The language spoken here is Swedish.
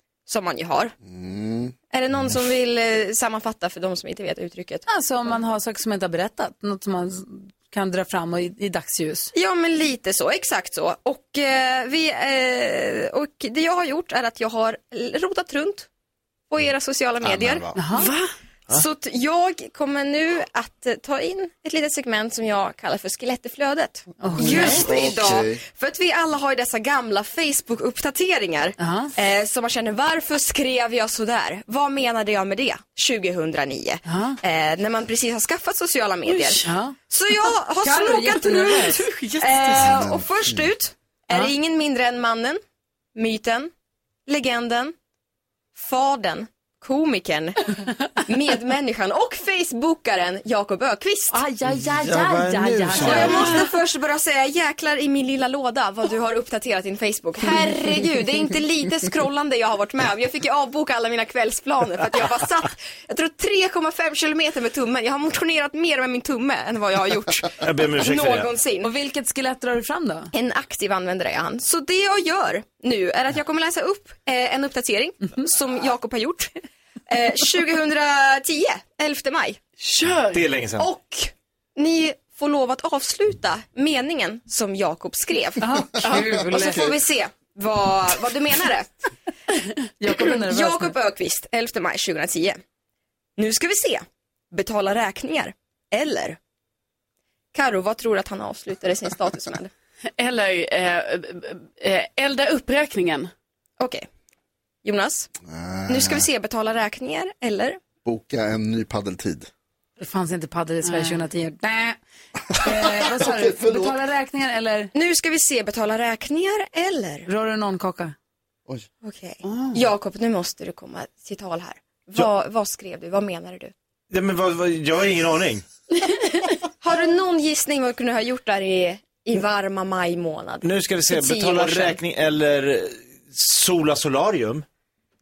Som man ju har. Är det någon som vill eh, sammanfatta för de som inte vet uttrycket? Alltså om man har saker som man inte har berättat, något som man kan dra fram och i, i dagsljus. Ja, men lite så, exakt så. Och, eh, vi, eh, och det jag har gjort är att jag har rotat runt på era sociala medier. va? Va? Så jag kommer nu att eh, ta in ett litet segment som jag kallar för skeletteflödet. Just Okej. idag. För att vi alla har ju dessa gamla Facebook-uppdateringar. Eh, som man känner, varför skrev jag sådär? Vad menade jag med det 2009? Jaha. Eh, när man precis har skaffat sociala medier. Ja. Så jag har Karo, snokat jättenervös. runt. Eh, och först ut är det ingen mindre än mannen, myten, legenden, fadern, komikern, medmänniskan och facebookaren Jakob Ökvist. Aj, aj, aj, Ja, vad är aj, aj, nu aj, så? Och jag måste först bara säga jäklar i min lilla låda vad du har uppdaterat din Facebook. Herregud, det är inte lite scrollande jag har varit med om. Jag fick ju avboka alla mina kvällsplaner för att jag var satt, jag tror 3,5 kilometer med tummen. Jag har motionerat mer med min tumme än vad jag har gjort Jag ber någonsin. Och vilket skelett drar du fram då? En aktiv användare är han. Så det jag gör nu är att jag kommer läsa upp eh, en uppdatering som Jakob har gjort. Eh, 2010, 11 maj. Kör! Det är länge sedan. Och ni får lov att avsluta meningen som Jakob skrev. Kul. Och så får vi se vad, vad du menade. Jakob är nervös Jakob. Ökvist, 11 maj 2010. Nu ska vi se. Betala räkningar. Eller? Karo, vad tror du att han avslutade sin status med? Eller eh, eh, elda upp räkningen. Okej. Jonas? Nu ska vi se. Betala räkningar. Eller? Boka en ny paddeltid. Det fanns inte paddel i Sverige 2010. Nej. Eh, vad sa du? Betala räkningar eller Nu ska vi se. Betala räkningar. Eller? rör du någon kaka? Oj. Okej. Jakob, nu måste du komma till tal här. Vad, vad skrev du? Vad menade du? Ja, men vad, vad, jag har ingen aning. Har du någon gissning vad du kunde ha gjort där i, i varma maj månad? Nu ska vi se, betala räkning eller sola solarium.